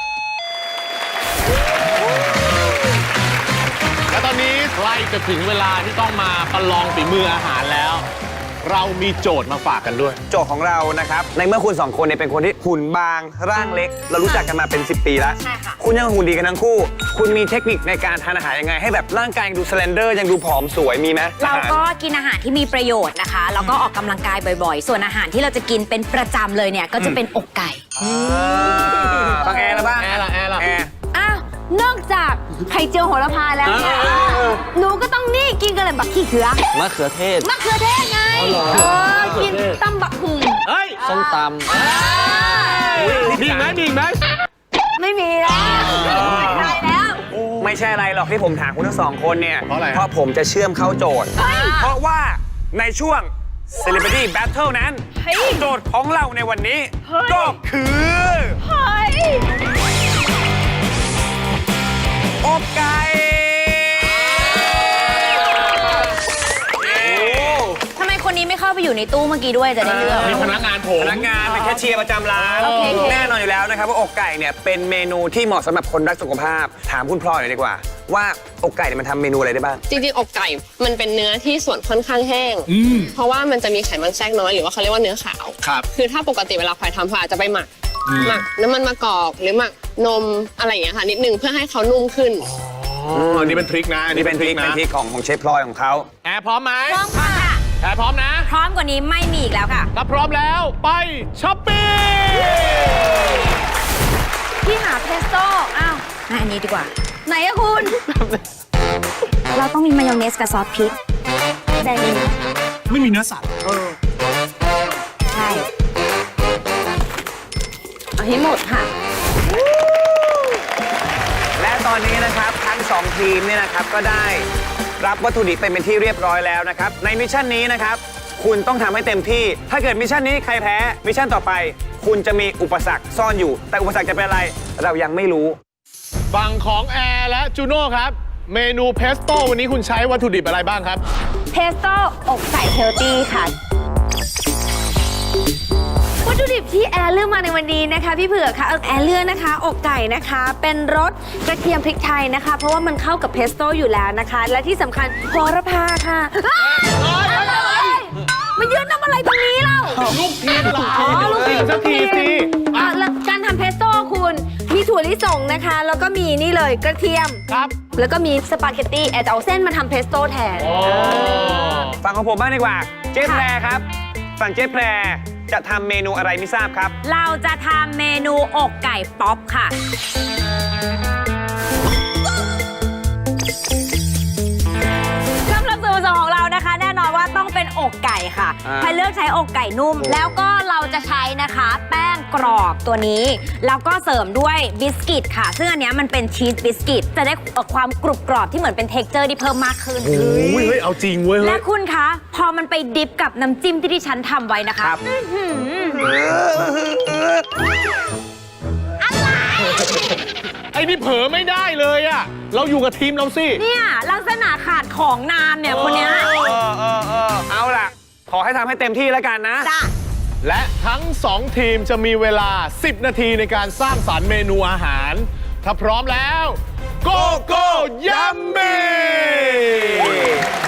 และตอนนี้ใกล้จะถึงเวลาที่ต้องมาประลองฝีมืออาหารแล้ว เรามีโจทย์มาฝากกันด้วย โจทย์ของเรานะครับ ในเมื่อคุณสองคนเนี่ยเป็นคนที่หุ่นบางร่างเล็ก เรารู้จักกันมาเป็น 10 ปีแล้ว ใช่ค่ะ คุณยังหุ่นดีกันทั้งคู่ คุณมีเทคนิคในการทานอาหารยังไง ให้แบบร่างกายยังดูสแลนเดอร์ยังดูผอมสวยมีไหมเราอหก็กินอาหารที่มีประโยชน์นะคะแล้วก็ออกกำลังกายบ่อยๆ ส่วนอาหารที่เราจะกินเป็นประจำเลยเนี่ยก็จะเป็นอกไก่ฟังแอร์แล้วบ้างแอร์ล่ะแอร์ล่ะ แอร์ อ้าว นอกจากไข่เจียวโหระพาแล้วเนี่ย เออ หนูก็ต้องนี่กินกันเลยบักขี้เขือมะเขือเทศ มะเขือเทศไงอ๋อเหรอเออกินตำบักหุงเฮ้ยส้มตมีอีกไหมมีอีกไหมไม่มีแล้วตายแล้ว ไม่ใช่อะไรหรอกที่ผมถามคุณทั้งสองคนเนี่ยเพราะอะไร เพราะผมจะเชื่อมเข้าโจทย์ เพราะว่าในช่วง Celebrity Battle นั้นโจทย์ของเราในวันนี้ก็คือ เฮ้ยอกไก่ เข้าไปอยู่ในตู้เมื่อกี้ด้วยจะได้เลือก มีพนักงานผม พนักงานเป็นแคชเชียร์ประจำร้าน โอเคโอเค แน่นอนอยู่แล้วนะครับว่าอกไก่เนี่ยเป็นเมนูที่เหมาะสำหรับคนรักสุขภาพ ถามคุณพลอยหน่อยดีกว่า ว่าอกไก่เนี่ยมันทำเมนูอะไรได้บ้าง จริงๆอกไก่มันเป็นเนื้อที่ส่วนค่อนข้างแห้งเพราะว่ามันจะมีไขมันแทรกน้อยหรือว่าเขาเรียกว่าเนื้อขาว ครับ คือถ้าปกติเวลาพลอยทำพลอยอาจจะไปหมักหมักน้ำมันมะกอกหรือหมักนมอะไรอย่างเงี้ยค่ะนิดนึงเพื่อให้เขานุ่มขึ้น อ๋ออันนี้เป็นทริคนะอันนี่นี้เป็เป็นนททริริคคเป็นนะทริคของของเชฟพลอยของเขาแอร์พร้อมไหม พร้อมค่ะ แอร์พร้อมนะ พร้อมกว่านี้ไม่มีอีกแล้วค่ะ ถ้าพร้อมแล้วไปช้อปปิ้งพี่หาเพสโต้อ้าวอันนี้ดีกว่า ไหนอะคุณ เราต้องมีมายองเนสกับซอสพริกได้เลยไม่มีเนื้อสัตว์ใช่เอาให้หมดค่ะ และตอนนี้นะครับทั้งสองทีมเนี่ยนะครับก็ได้ รับวัตถุดิบไปเป็นที่เรียบร้อยแล้วนะครับ ในมิชชั่นนี้นะครับ คุณต้องทำให้เต็มที่ ถ้าเกิดมิชชั่นนี้ใครแพ้ มิชชั่นต่อไป คุณจะมีอุปสรรคซ่อนอยู่ แต่อุปสรรคจะเป็นอะไร เรายังไม่รู้ ฝั่งของแอร์และจูโน่ครับ เมนูเพสโต้วันนี้คุณใช้วัตถุดิบอะไรบ้างครับ เพสโต้อกไก่เฮลตี้ค่ะวัต ถุดิบที่แอร์เลือกมาในวันนี้นะคะ พี่เผือกค่ะเอ่อแอร์เลือกนะคะ อกไก่นะคะ เป็นรสกระเทียมพริกไทยนะคะ เพราะว่ามันเข้ากับเพสโต้อยู่แล้วนะคะ และที่สำคัญโหระพาค่ะอะไรมายืนทำอะไรตรงนี้เล่าลูกทีมหลาอ๋อลูกทีมสักทีสิอะแล้วการทำเพสโต้คุณ มีถั่วลิสงนะคะ แล้วก็มีนี่เลยกระเทียม ครับ แล้วก็มีสปาเกตตี้แอร์จะเอาเส้นมาทำเพสโต้แทนโอ้ฝั่งของผมบ้างดีกว่า เจ๊แพรครับ ฝั่งเจ๊แพร จะทำเมนูอะไรไม่ทราบครับ เราจะทำเมนูอกไก่ป๊อปค่ะ องเป็นอกไก่ค่ะอ่า ใครเลือกใช้อกไก่นุ่ม แล้วก็เราจะใช้นะคะ แป้งกรอบตัวนี้ แล้วก็เสริมด้วยบิสกิตค่ะ ซึ่งอันเนี้ยมันเป็นชีสบิสกิต จะได้ความกรุบกรอบที่เหมือนเป็นเท็กเจอร์ที่เพิ่มมากขึ้นโหเฮ้ยเอาจริงเว้ยและเฮ้ย คุณคะ พอมันไปดิฟกับน้ำจิ้มที่ดิฉันทำไว้นะคะครับไอ้ นี่เผลอไม่ได้เลยอะเราอยู่กับทีมเราสิ เนี่ยลักษณะขาดของนานเนี่ยคนเนี้ยเออเออเออเอาล่ะ ขอให้ทำให้เต็มที่แล้วกันนะ จ้ะและทั้ง 2 ทีมจะมีเวลา 10 นาทีในการสร้างสารรค์เมนูอาหาร ถ้าพร้อมแล้ว โกโก้ยัมมี่